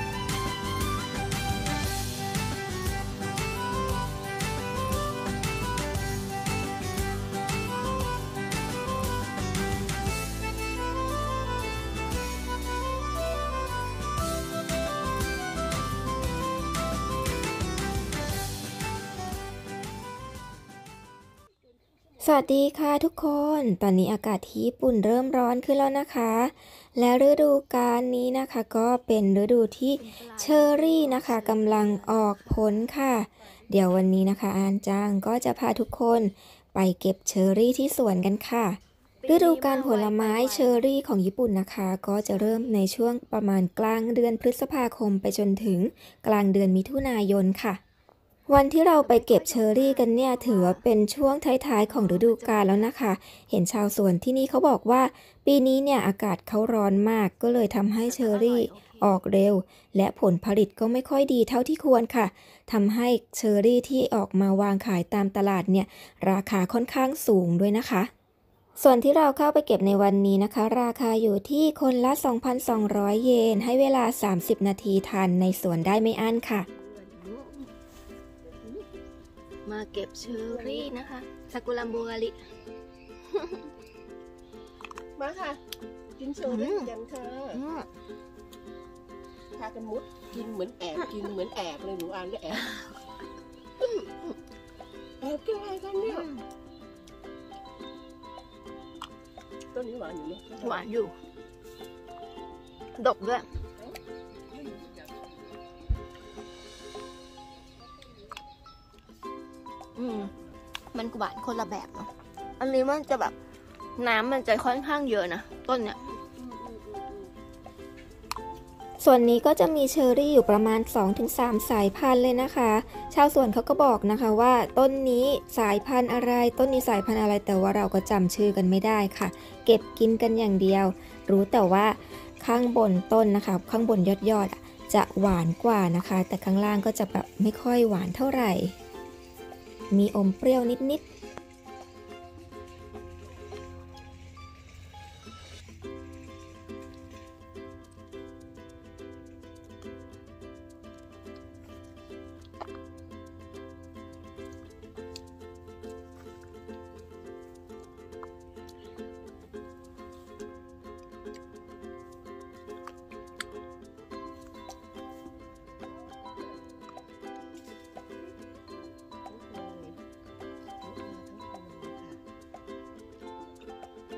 สวัสดีค่ะทุกคน ตอนนี้อากาศที่ญี่ปุ่นเริ่มร้อนขึ้นแล้วนะคะ และฤดูกาลนี้นะคะก็เป็นฤดูที่เชอร์รี่นะคะกำลังออกผลค่ะ เดี๋ยววันนี้นะคะอานจังก็จะพาทุกคนไปเก็บเชอร์รี่ที่สวนกันค่ะ ฤดูกาลผลไม้เชอร์รี่ของญี่ปุ่นนะคะ ก็จะเริ่มในช่วงประมาณกลางเดือนพฤษภาคมไปจนถึงกลางเดือนมิถุนายนค่ะ วันที่เราไปเก็บเชอร์รี่กันเนี่ยถือว่าเป็นช่วงท้ายๆ ของฤดูกาลแล้วนะคะ เห็นชาวสวนที่นี่เขาบอกว่า ปีนี้เนี่ยอากาศเขาร้อนมากก็เลยทำให้เชอร์รี่ออกเร็ว และผลผลิตก็ไม่ค่อยดีเท่าที่ควรค่ะทำให้เชอร์รี่ที่ออกมาวางขายตามตลาดเนี่ยราคาค่อนข้างสูงด้วยนะคะ ส่วนที่เราเข้าไปเก็บในวันนี้นะคะ ราคาอยู่ที่คนละ 2,200 เยน ให้เวลา 30 นาทีทานในสวนได้ไม่อั้นค่ะ มาเก็บเชอร์รี่นะคะซากุระบัวลิมาค่ะ กินเชอร์รี่อืมกันค่ะอืมพากันมุดกินเหมือนแอบกินเหมือนแอบเลยหนูอ่านก็แอบแอบกินอะไรกันเนี่ยต้นนี้หวานอยู่เนอะหวานอยู่ ดกด้วย อืม มันหวานคนละแบบเนาะ อันนี้มันจะแบบน้ำมันจะค่อนข้างเยอะนะ ต้นเนี้ยส่วนนี้ก็จะมีเชอร์รี่อยู่ประมาณ 2-3 สายพันธุ์เลยนะคะ ชาวสวนเขาก็บอกนะคะว่า ต้นนี้สายพันธุ์อะไร ต้นนี้สายพันธุ์อะไร แต่ว่าเราก็จำชื่อกันไม่ได้ค่ะ เก็บกินกันอย่างเดียว รู้แต่ว่าข้างบนต้นนะคะ ข้างบนยอดยอดๆอะจะหวานกว่านะคะ แต่ข้างล่างก็จะแบบไม่ค่อยหวานเท่าไหร่ มีอมเปรี้ยวนิดๆ